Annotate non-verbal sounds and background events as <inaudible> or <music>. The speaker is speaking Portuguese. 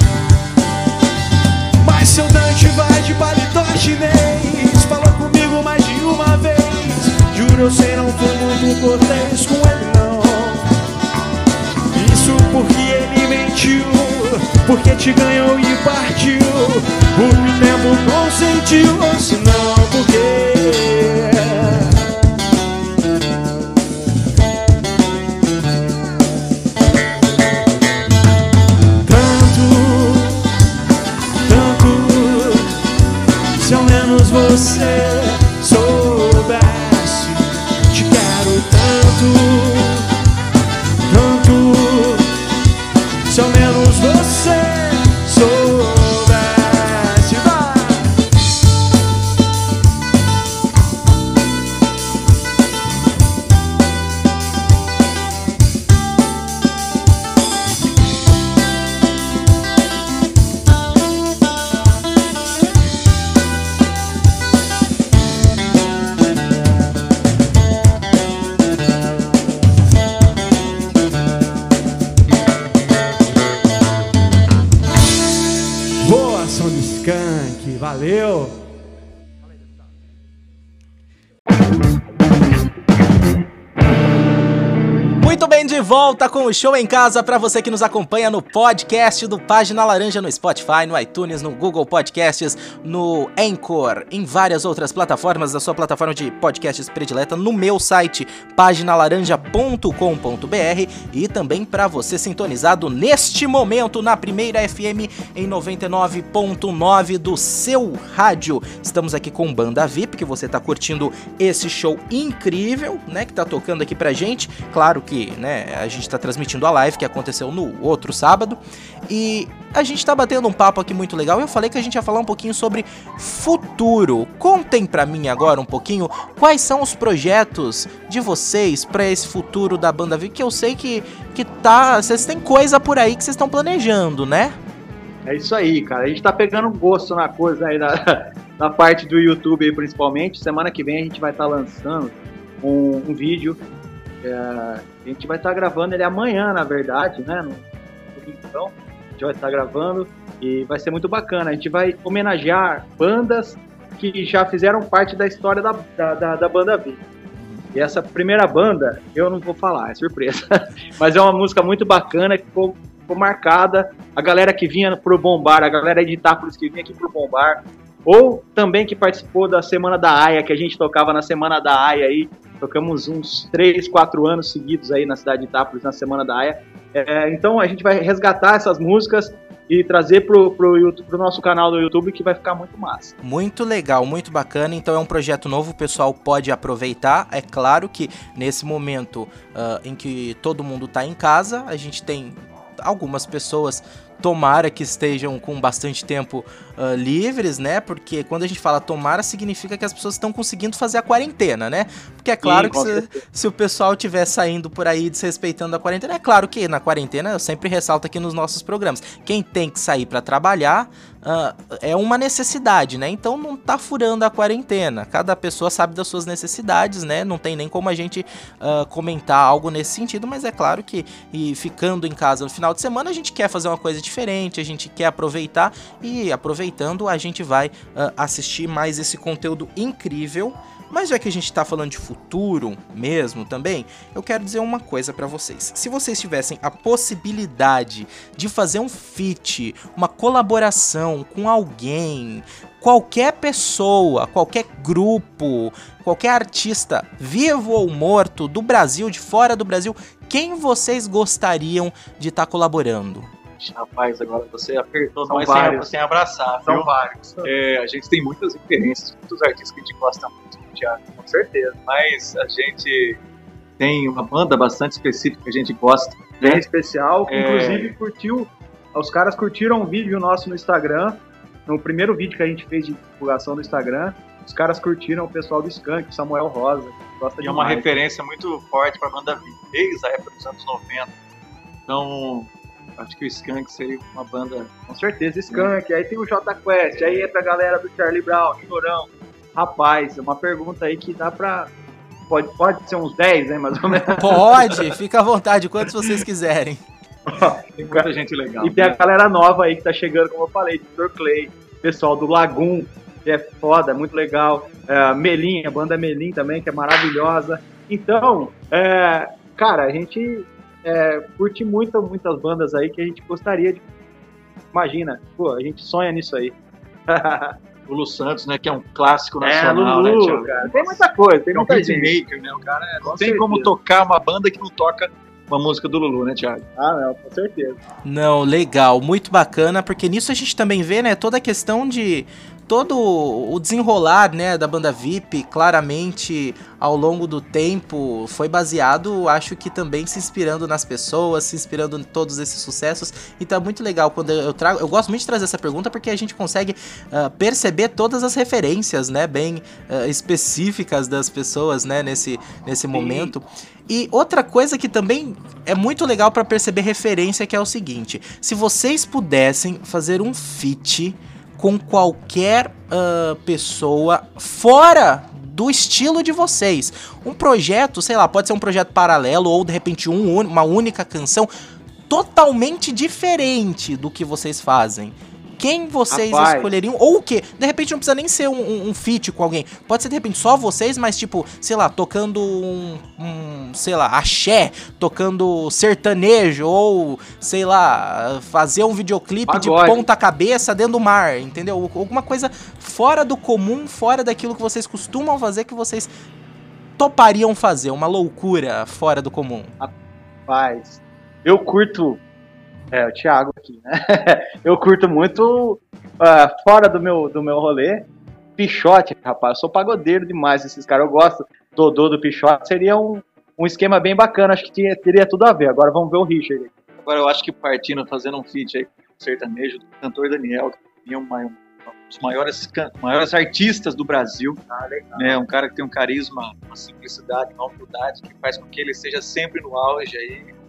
eu sei não fui muito cortês com ele não. Isso porque ele mentiu Porque te ganhou e partiu. O tempo consentiu Ou se não porque Show em Casa para você que nos acompanha no podcast do Página Laranja no Spotify, no iTunes, no Google Podcasts, no Anchor, em várias outras plataformas da sua plataforma de podcasts predileta, no meu site paginalaranja.com.br e também para você sintonizado neste momento na Primeira FM em 99.9 do seu rádio. Estamos aqui com Banda VIP, que você tá curtindo esse show incrível, né, que tá tocando aqui pra gente. Claro que, né, a gente tá transmitindo a live que aconteceu no outro sábado e a gente tá batendo um papo aqui muito legal. Eu falei que a gente ia falar um pouquinho sobre futuro. Contem pra mim agora um pouquinho quais são os projetos de vocês pra esse futuro da Banda VIP, que eu sei que que tá, vocês têm coisa por aí que vocês estão planejando, né? É isso aí, cara. A gente tá pegando gosto na coisa aí, na, <laughs> na parte do YouTube aí, principalmente. Semana que vem a gente vai estar lançando um, um vídeo. É, a gente vai estar gravando ele amanhã, na verdade, né? No, então, a gente vai estar gravando e vai ser muito bacana. A gente vai homenagear bandas que já fizeram parte da história da, da, da, da banda V. E essa primeira banda, eu não vou falar, é surpresa. <laughs> Mas é uma música muito bacana que ficou, ficou marcada. A galera que vinha pro Bombar, a galera de Itápolis que vinha aqui pro Bombar, ou também que participou da Semana da Aia, que a gente tocava na Semana da Aia aí. Tocamos uns 3, 4 anos seguidos aí na cidade de Itápolis, na Semana da Aia. É, então a gente vai resgatar essas músicas e trazer pro, pro, YouTube, pro nosso canal do YouTube que vai ficar muito massa. Muito legal, muito bacana. Então é um projeto novo, o pessoal pode aproveitar. É claro que nesse momento ah, em que todo mundo tá em casa, a gente tem algumas pessoas tomara que estejam com bastante tempo uh, livres, né? Porque quando a gente fala tomara, significa que as pessoas estão conseguindo fazer a quarentena, né? Porque é claro Sim, que se, se, o pessoal estiver saindo por aí desrespeitando a quarentena, é claro que na quarentena, eu sempre ressalto aqui nos nossos programas, quem tem que sair para trabalhar uh, é uma necessidade, né? Então não tá furando a quarentena. Cada pessoa sabe das suas necessidades, né? Não tem nem como a gente uh, comentar algo nesse sentido, mas é claro que e ficando em casa no final de semana a gente quer fazer uma coisa diferente, a gente quer aproveitar e aproveitando a gente vai uh, assistir mais esse conteúdo incrível mas já que a gente está falando de futuro mesmo também, eu quero dizer uma coisa para vocês. Se vocês tivessem a possibilidade de fazer um feat, uma colaboração com alguém, qualquer pessoa, qualquer grupo, qualquer artista, vivo ou morto, do Brasil, de fora do Brasil, quem vocês gostariam de estar tá colaborando? Rapaz, agora você apertou São sem, sem abraçar. São viu? vários. É, a gente tem muitas referências, muitos artistas que a gente gosta muito Thiago, com certeza. Mas a gente tem uma banda bastante específica que a gente gosta. Bem especial, que é... inclusive curtiu. Os caras curtiram um vídeo nosso no Instagram, no primeiro vídeo que a gente fez de divulgação no Instagram. Os caras curtiram o pessoal do Skank, Samuel Rosa. Gosta e é uma referência muito forte para a banda desde a época dos anos 90. Então, acho que o Skank seria uma banda. Com certeza, Skank. Aí tem o J Quest, aí entra a galera do Charlie Brown, Chorão, Rapaz, é uma pergunta aí que dá pra. Pode, pode ser uns 10, né? Mais ou menos. Pode, fica à vontade, quantos vocês quiserem. <laughs> tem muita gente legal. E tem a né? galera nova aí que tá chegando, como eu falei, Dr. Clay, pessoal do Lagoon, que é foda, é muito legal. É, Melim, a banda Melim também, que é maravilhosa. Então, é, cara, a gente é, curte muito, muitas bandas aí que a gente gostaria de. Imagina, pô, a gente sonha nisso aí. <laughs> Lulu Santos, né? Que é um clássico é, nacional, é, Lulu, né, cara. Tem muita coisa, tem é muita um gente. Maker, né? O cara é, não tem certeza. como tocar uma banda que não toca uma música do Lulu, né, Thiago? Ah, não, com certeza. Não, legal, muito bacana, porque nisso a gente também vê, né, toda a questão de todo o desenrolar, né, da banda VIP, claramente ao longo do tempo foi baseado, acho que também se inspirando nas pessoas, se inspirando em todos esses sucessos. Então é muito legal quando eu trago, eu gosto muito de trazer essa pergunta porque a gente consegue uh, perceber todas as referências, né, bem uh, específicas das pessoas, né, nesse nesse momento. E outra coisa que também é muito legal para perceber referência que é o seguinte: se vocês pudessem fazer um feat com qualquer uh, pessoa fora do estilo de vocês. Um projeto, sei lá, pode ser um projeto paralelo ou de repente um, uma única canção totalmente diferente do que vocês fazem quem vocês Rapaz. escolheriam, ou o que? De repente não precisa nem ser um, um, um feat com alguém. Pode ser de repente só vocês, mas tipo, sei lá, tocando um, um, sei lá, axé, tocando sertanejo, ou sei lá, fazer um videoclipe de ponta cabeça dentro do mar, entendeu? Alguma coisa fora do comum, fora daquilo que vocês costumam fazer, que vocês topariam fazer, uma loucura fora do comum. Rapaz, eu curto é, o Thiago aqui, né? <laughs> eu curto muito, uh, fora do meu, do meu rolê, Pichote, rapaz. Eu sou pagodeiro demais esses caras. Eu gosto. Dodô do Pichote seria um, um esquema bem bacana. Acho que tinha, teria tudo a ver. Agora vamos ver o Richard. Agora eu acho que partindo, fazendo um feat aí com o sertanejo do cantor Daniel, que é um, um dos maiores, maiores artistas do Brasil. Ah, né? Um cara que tem um carisma, uma simplicidade, uma humildade que faz com que ele seja sempre no auge aí